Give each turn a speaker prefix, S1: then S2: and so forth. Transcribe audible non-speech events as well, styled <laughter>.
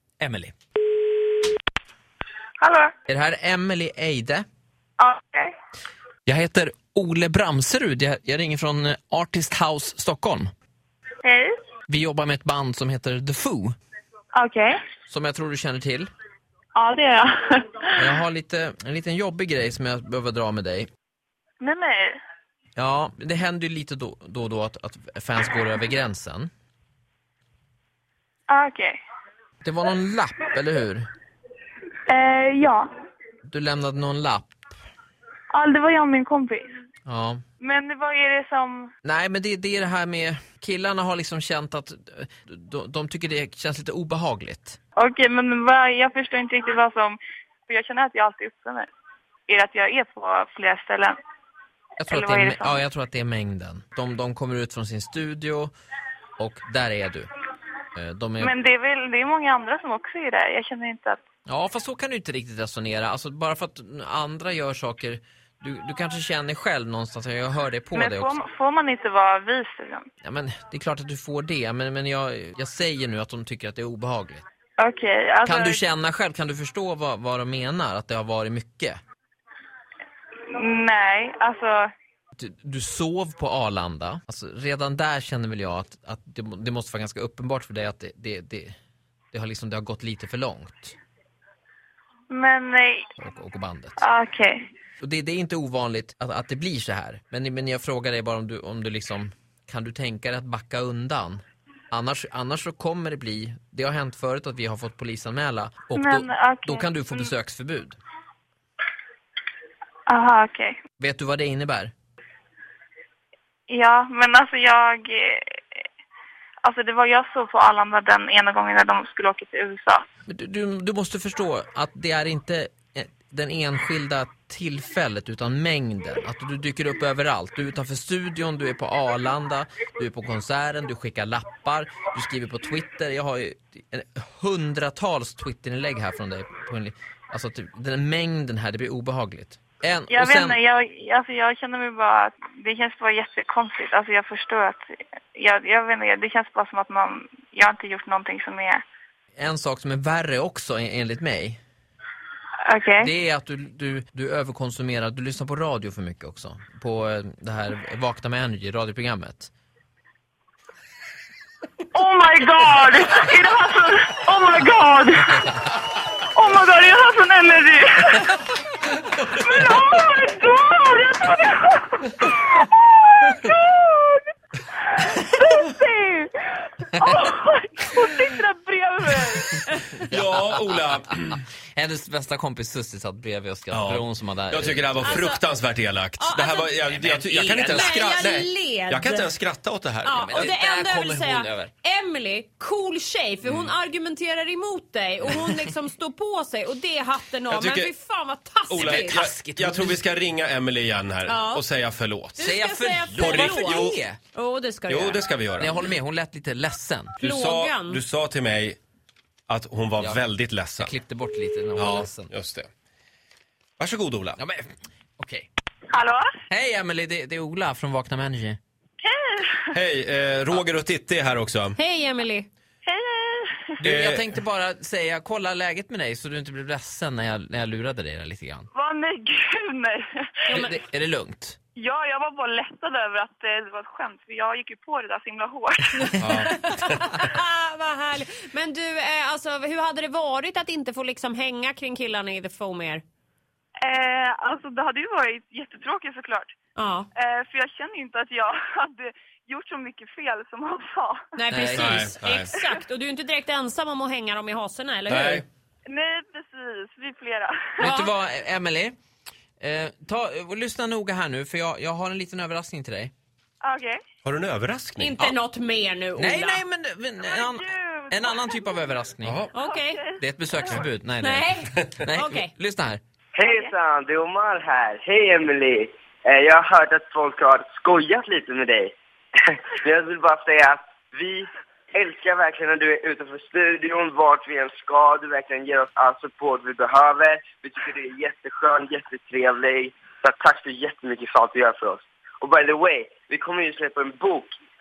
S1: Emily.
S2: Hallå?
S1: Är det här Emily Eide?
S2: Ja, okej.
S1: Jag heter Ole Bramserud, jag, jag ringer från eh, Artist House Stockholm.
S2: Hej.
S1: Vi jobbar med ett band som heter The Foo,
S2: Okej.
S1: som jag tror du känner till.
S2: Ja, det gör jag. <laughs>
S1: Jag har lite, en liten jobbig grej som jag behöver dra med dig.
S2: Nej, nej.
S1: Ja, det händer ju lite då då, och då att, att fans går över gränsen.
S2: Ja, Ah, okej.
S1: Det var någon lapp, eller hur?
S2: Eh, ja.
S1: Du lämnade någon lapp.
S2: Ja, det var jag och min kompis.
S1: Ja.
S2: Men vad är det som...
S1: Nej, men det, det är det här med... Killarna har liksom känt att... De, de tycker det känns lite obehagligt.
S2: Okej, men vad, jag förstår inte riktigt vad som... För jag känner att jag alltid uppför mig. Är det att jag är på flera ställen?
S1: Jag tror,
S2: Eller
S1: att det
S2: vad
S1: är,
S2: är det
S1: mä-
S2: som-
S1: ja, jag tror att det är mängden. De, de kommer ut från sin studio och där är du. Eh, De är
S2: Men det är väl det är många andra som också är där. Jag känner inte att...
S1: Ja, fast så kan du inte riktigt resonera. Alltså, bara för att andra gör saker... Du, du kanske känner själv någonstans, jag hör det på
S2: Men
S1: dig
S2: får,
S1: också.
S2: man- får man inte vara vis? liksom?
S1: Ja, men det är klart att du får det, men, men jag, jag säger nu att de tycker att det är obehagligt.
S2: Okej, alltså...
S1: Kan du känna själv, kan du förstå vad, vad de menar? Att det har varit mycket?
S2: Nej, alltså...
S1: Du, du sov på Arlanda. Alltså, redan där känner väl jag att, att det, må- det måste vara ganska uppenbart för dig att det, det, det, det, har, liksom, det har gått lite för långt.
S2: Men nej.
S1: Och, och bandet.
S2: Okej.
S1: Och det, det är inte ovanligt att, att det blir så här. Men, men jag frågar dig bara om du, om du liksom, kan du tänka dig att backa undan? Annars, annars så kommer det bli, det har hänt förut att vi har fått polisanmäla och
S2: Men,
S1: då,
S2: okej.
S1: då kan du få
S2: Mm.
S1: besöksförbud.
S2: Aha, okej.
S1: Vet du vad det innebär?
S2: Ja, men alltså jag... eh, Alltså det var jag såg på Arlanda den ena gången när de skulle åka till USA.
S1: Men Du, du, du måste förstå att det är inte eh, den enskilda tillfället utan mängden. Att du dyker upp överallt. Du är utanför studion, du är på Arlanda, du är på konserten, du skickar lappar, du skriver på Twitter. Jag har ju en, hundratals Twitterinlägg här från dig. På en, li- alltså typ, den mängden här, det blir obehagligt. En,
S2: Jag
S1: och
S2: vet
S1: sen,
S2: inte, jag, alltså jag känner mig bara... att Det känns bara jättekonstigt. Alltså jag förstår att... Jag, jag vet inte, det känns bara som att man... Jag har inte gjort någonting som är...
S1: en sak som är värre också en- enligt mig,
S2: Okej.
S1: det är att du, du, du överkonsumerar, du lyssnar på radio för mycket också. På eh, det här Vakna med Energy, radioprogrammet.
S2: Oh my god! Är det här från... Oh my god! Oh my god, är det här från Energy? Men oh my god! Jag trodde... Oh my god! Susie! Oh my god, hon sitter där bredvid mig.
S3: Ja, Ola.
S1: Hennes bästa kompis Susie satt bredvid och skrattade.
S3: Ja.
S1: Det var hon som hade...
S3: Jag tycker det här var fruktansvärt elakt.
S4: Ja,
S3: det här
S4: alltså-
S3: var, jag, jag, jag, jag kan inte ens
S4: Nej,
S3: skratta.
S4: jag
S3: nej.
S4: led.
S3: jag kan inte ens skratta åt det här. Eh,
S4: Ja, och
S1: det
S4: det,
S1: där
S4: enda jag
S1: kommer
S4: vill
S1: hon
S4: säga,
S1: över.
S4: Emily, cool tjej för
S3: Mm.
S4: hon argumenterar emot dig
S3: <laughs>
S4: och hon liksom står på sig och det är hatten av.
S3: Jag tycker-
S4: Men fy fan vad
S3: Ola, jag,
S4: taskigt!
S1: taskigt.
S3: jag tror vi ska ringa Emily igen här
S4: Ja.
S3: och säga förlåt.
S4: Du ska säga
S3: På
S4: förlåt.
S3: riktigt. Jo.
S4: Jo det ska du
S3: Jo,
S4: göra.
S3: det ska vi
S1: Men jag
S3: göra.
S1: håller med, hon lät lite ledsen.
S3: Du sa,
S4: Plågan.
S3: du sa till mig att hon var
S1: Ja.
S3: väldigt ledsen.
S1: Jag klippte bort lite när hon var
S3: Ja,
S1: ledsen.
S3: just det. Varsågod Ola.
S1: Ja, men okej.
S2: Hallå?
S1: Hej Emily, det, det är Ola från Vakna med Energy.
S2: Hej!
S3: Hej, eh, Roger och Titti är här
S4: <laughs>
S3: också.
S4: Hej Emily.
S2: Hej, hej!
S1: Du,
S3: Eh.
S1: jag tänkte bara säga, kolla läget med dig så du inte blir ledsen när jag, när jag lurade dig där lite grann.
S2: Vad nej, gud nej.
S1: Är det- är det lugnt?
S2: Ja, jag var bara lättad över att eh, det var ett skämt för jag gick ju på det där så himla hårt.
S4: Ah, vad härligt. Men du, eh, alltså, hur hade det varit att inte få liksom hänga kring killarna i The Foam mer?
S2: Eh, alltså det hade ju varit jättetråkigt såklart.
S4: Ja,
S2: Eh, för jag känner ju inte att jag <laughs> hade gjort så mycket fel som han sa.
S4: nej
S1: Nej.
S4: precis.
S3: Nej, nej.
S4: Exakt. Och du är inte direkt ensam om att hänga dem i hasorna, eller hur?
S3: Nej.
S2: Nej precis, vi är flera.
S1: Vet du vad Emily? Eh, ta, och lyssna noga här nu för jag, jag har en liten överraskning till dig.
S2: <laughs> Okej.
S3: Har du en överraskning?
S4: Inte något mer nu, Ola.
S1: Nej, nej men... men
S2: Men
S1: an-
S2: gud överraskning.
S1: En annan typ av överraskning.
S3: Jaha.
S4: Okej.
S1: Det är ett besöksförbud. Nej, nej.
S4: Nej.
S1: nej.
S4: Okej.
S1: Lyssna här.
S5: Hejsan, det är Omar här. Hej Emily. Eh, Jag har hört att folk har skojat lite med dig. <laughs> Men jag vill bara säga att vi älskar verkligen när du är utanför studion, vart vi än ska. Du verkligen ger oss all support vi behöver. Vi tycker du är jätteskön, jättetrevlig. Så att tack så jättemycket för allt du gör för oss. Och by the way, vi kommer ju släppa en bok.